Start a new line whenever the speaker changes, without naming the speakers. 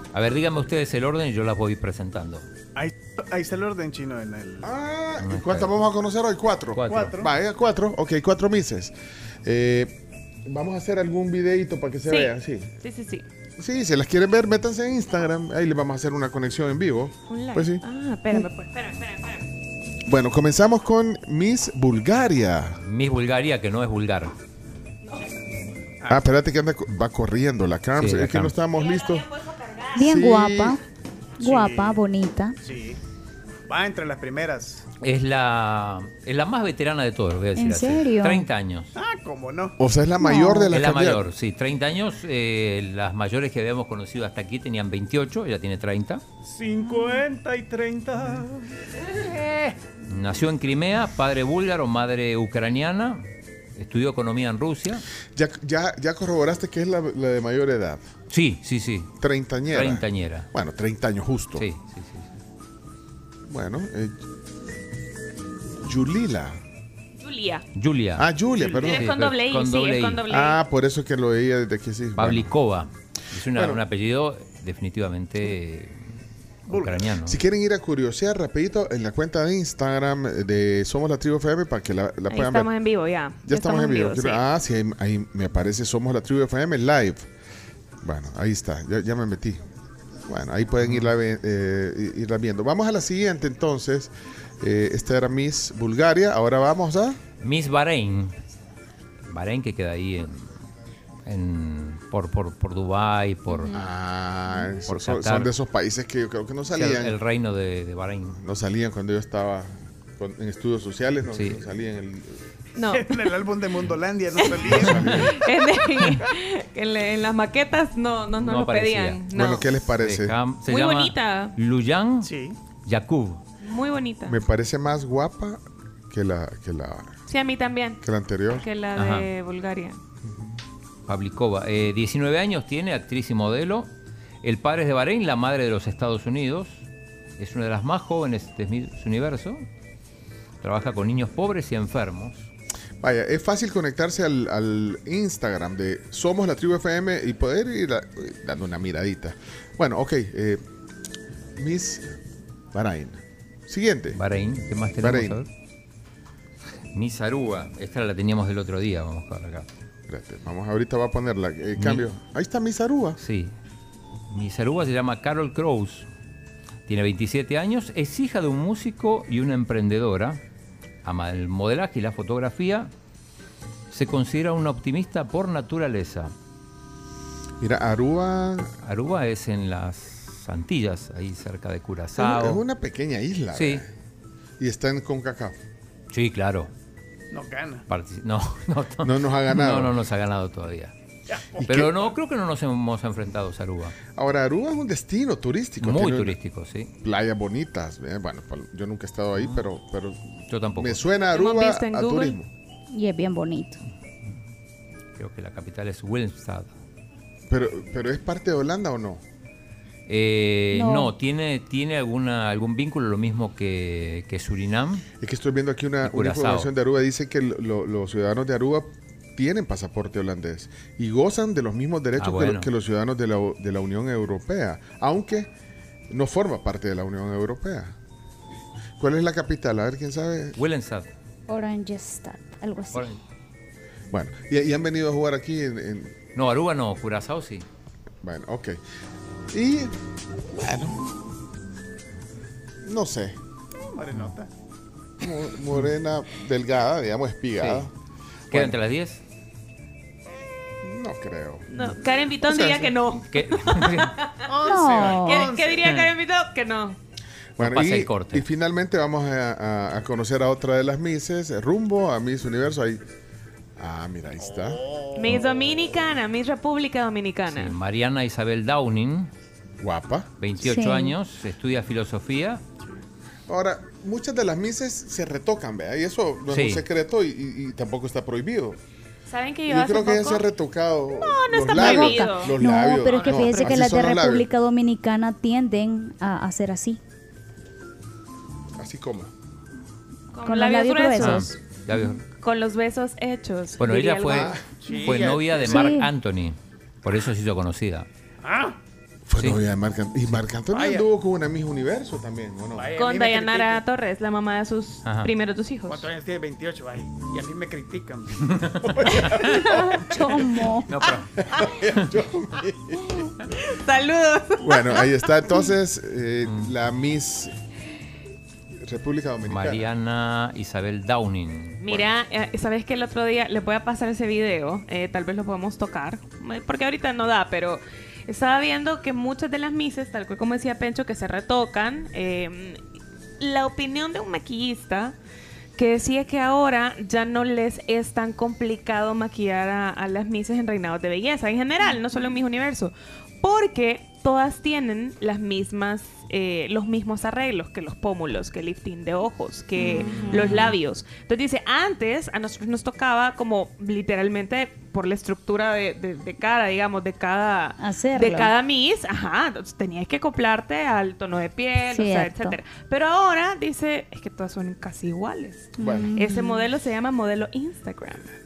A ver, díganme ustedes el orden y yo las voy presentando.
Ahí, ahí está el orden chino en el.
Ah, ¿y ¿cuántas vamos a conocer hoy? Cuatro.
Cuatro.
Cuatro.
Vaya, cuatro. Ok, cuatro mises. Eh, vamos a hacer algún videito para que se
Sí.
vean, sí.
Sí, sí, sí.
Sí, si las quieren ver, métanse en Instagram. Ahí les vamos a hacer una conexión en vivo.
Un like.
Pues sí.
Ah, espérame, pues. Espérame, espérame, espérame.
Bueno, comenzamos con Miss Bulgaria.
Miss Bulgaria, que no es vulgar.
Ah, espérate que anda, co- va corriendo la cam.
Sí, la
es que
Cam.
no estábamos listos.
pues.
Bien
Sí.
guapa, guapa,
Sí.
bonita.
Sí. Va entre las primeras.
Es la, es la más veterana de todos, voy a decir
¿En
así.
serio?
30 años.
Ah, cómo no.
O sea, es la mayor de
es
las
la
candidatas.
mayor, sí. 30 años. eh, las mayores que habíamos conocido hasta aquí tenían 28, ella tiene 30.
50 y 30.
Eh.
Nació en Crimea, padre búlgaro, madre ucraniana. Estudió economía en Rusia.
Ya, ya, ya corroboraste que es la, la de mayor edad.
Sí, sí, sí.
Treintañera.
Treintañera.
Bueno, 30 años justo.
Sí, sí, sí.
Bueno, eh, Yulila.
Julia.
Julia.
Ah, Julia, perdón.
Es
Sí,
con
pero
doble I,
con
sí,
doble I.
es con doble I.
Ah, por eso que lo veía desde que sí. bueno.
Pavlikova. Es una-
Bueno.
un apellido definitivamente eh,
Búlgaro.
ucraniano.
Si quieren ir a curiosear rapidito en la cuenta de Instagram de Somos la Tribu FM para que la, la
Ahí
puedan
estamos
ver.
en vivo ya.
ya estamos en vivo.
sí.
Ah, sí, ahí, ahí me aparece Somos la Tribu FM live. Bueno, ahí está, ya, ya me metí. Bueno, ahí pueden irla, ve- eh, irla viendo. Vamos a la siguiente entonces. Eh, esta era Miss Bulgaria. Ahora vamos a...
Miss Bahrein. Bahrein que queda ahí en, en- por, por, por Dubái, por
Ah, esos
Por
son,
Qatar.
son de esos países que yo creo que no
o sea,
salían.
el reino de, de Bahrein.
No salían cuando yo estaba con- en estudios sociales, no,
Sí.
no salían. el-
No.
En el álbum de Mundolandia no salía.
en, en la- en las maquetas no, no, no
No
lo
aparecía.
pedían. No.
Bueno, ¿qué les parece?
Dejam-
Muy bonita.
Luyan
sí.
Yakub.
Muy bonita.
Me parece más guapa que la, que la,
Sí, a mí también.
que la anterior.
Que la
Ajá.
de Bulgaria.
Pavlikova. Eh, 19 años tiene, actriz y modelo. El padre es de Bahrein, la madre de los Estados Unidos. Es una de las más jóvenes de Miss Universo. Trabaja con niños pobres y enfermos.
Vaya, es fácil conectarse al, al Instagram de Somos la Tribu FM y poder ir a- dando una miradita. Bueno, ok. eh, Miss Bahrain. Siguiente.
Bahrein, ¿qué más tenemos?
Este, Bahrein.
A ver. Miss Aruba. Esta la teníamos del otro día, vamos a ver acá.
Espérate, vamos, ahorita va a ponerla. eh, cambio. Ahí está Miss Aruba.
Sí. Miss Aruba se llama Carol Crows. Tiene 27 años, es hija de un músico y una emprendedora. Ama el modelaje y la fotografía. Se considera una optimista por naturaleza.
Mira, Aruba
Aruba es en las Antillas, ahí cerca de
es
Curazao.
una pequeña isla.
Sí.
¿verdad? Y está en Concacaf.
Sí, claro.
No gana.
Partici- No, no,
No nos ha ganado.
No, no nos ha ganado todavía.
¿Y
Pero
qué?
no, creo que no nos hemos enfrentado a Aruba.
Ahora, Aruba es un destino turístico.
Muy
tiene
turístico, sí.
Playas bonitas. eh, Bueno, pal- yo nunca he estado
Ah.
ahí, pero, pero
Yo tampoco.
me suena
Hemos
Aruba
visto en
a
Google.
turismo.
Y es bien bonito.
Creo que la capital es Wilmstad.
Pero, pero es parte de Holanda o no?
Eh, no,
No.
tiene, tiene alguna, algún vínculo, lo mismo que, que Surinam.
Es que estoy viendo aquí una,
Y
una
Curazao.
información de Aruba. Dice que lo- los ciudadanos de Aruba tienen pasaporte holandés y gozan de los mismos derechos
Ah,
que, lo-
bueno.
que los ciudadanos de la, U- de la Unión Europea, aunque no forma parte de la Unión Europea. ¿Cuál es la capital? A ver, ¿quién sabe?
Willemstad.
Oranjestad, algo así.
Bueno, y, y han venido a jugar aquí en, en-
No, Aruba no, Curazao sí.
Bueno, ok. Y. Bueno. No sé.
Morenota.
mo- Morena, delgada, digamos, espigada.
Sí. ¿Queda
Bueno.
entre las 10?
No creo.
No, Karen Vitón
O sea,
diría
sí.
que no.
¿Qué?
No.
¿Qué, qué
Ah.
diría Karen Vitón? Que no.
Bueno,
pasa
y,
el corte.
y finalmente vamos a, a- a conocer a otra de las Misses, eh, rumbo a Miss Universo. Ahí. Ah, mira, ahí está.
Miss Dominicana, Miss República
Sí,
Dominicana.
Mariana Isabel Downing,
Guapa.
28
Sí.
años, estudia filosofía.
Ahora, muchas de las Misses se retocan, ¿vea? Y eso no
Sí.
es un secreto y, y- y tampoco está prohibido.
¿Saben que yo,
Yo,
hace
creo que ella
poco-
se ha retocado. No,
no está prohibido.
Los
no,
labios. Ah,
pero es que
no,
fíjese que
así
las
son
de
los labios.
República Dominicana tienden a hacer así.
Así como.
Con los labios gruesos.
labios-
Con los besos hechos.
Ah, Bueno,
diría
ella
el
fue,
Juan.
sí,
fue
ya-
novia de
Sí.
Mark Anthony. Por eso se hizo conocida.
Ah,
Fue
Sí.
novia de Marc Anthony. Y Marc Anthony
Vaya.
anduvo con una Miss Universo también, ¿o no?
vaya, a mí
Con
me
Dayanara
critican.
Torres, la mamá de sus
Ajá.
primeros dos hijos.
¿Cuántos años tiene? 28, vaya. Y a mí me critican.
Chomo.
No, pero
Saludos.
Bueno, ahí está entonces eh,
Mm.
la Miss República Dominicana.
Mariana Isabel Downing.
Mira, eh, sabes que el otro día le voy a pasar ese video, eh, tal vez lo podemos tocar, eh, porque ahorita no da, pero estaba viendo que muchas de las mises, tal cual como decía Pencho, que se retocan, eh, la opinión de un maquillista que decía que ahora ya no les es tan complicado maquillar a, a las mises en reinados de belleza, en general, no solo en mis universo, porque todas tienen las mismas, eh, los mismos arreglos, que los pómulos, que el lifting de ojos, que los labios. Entonces dice, antes a nosotros nos tocaba como literalmente por la estructura de, de- de cara, digamos, de cada,
Hacerlo.
de cada miss, ajá, entonces tenías que acoplarte al tono de piel, o sea,
Cierto.
etcétera. Pero ahora dice, es que todas son casi iguales.
Mm.
Bueno.
Ese modelo se llama modelo Instagram.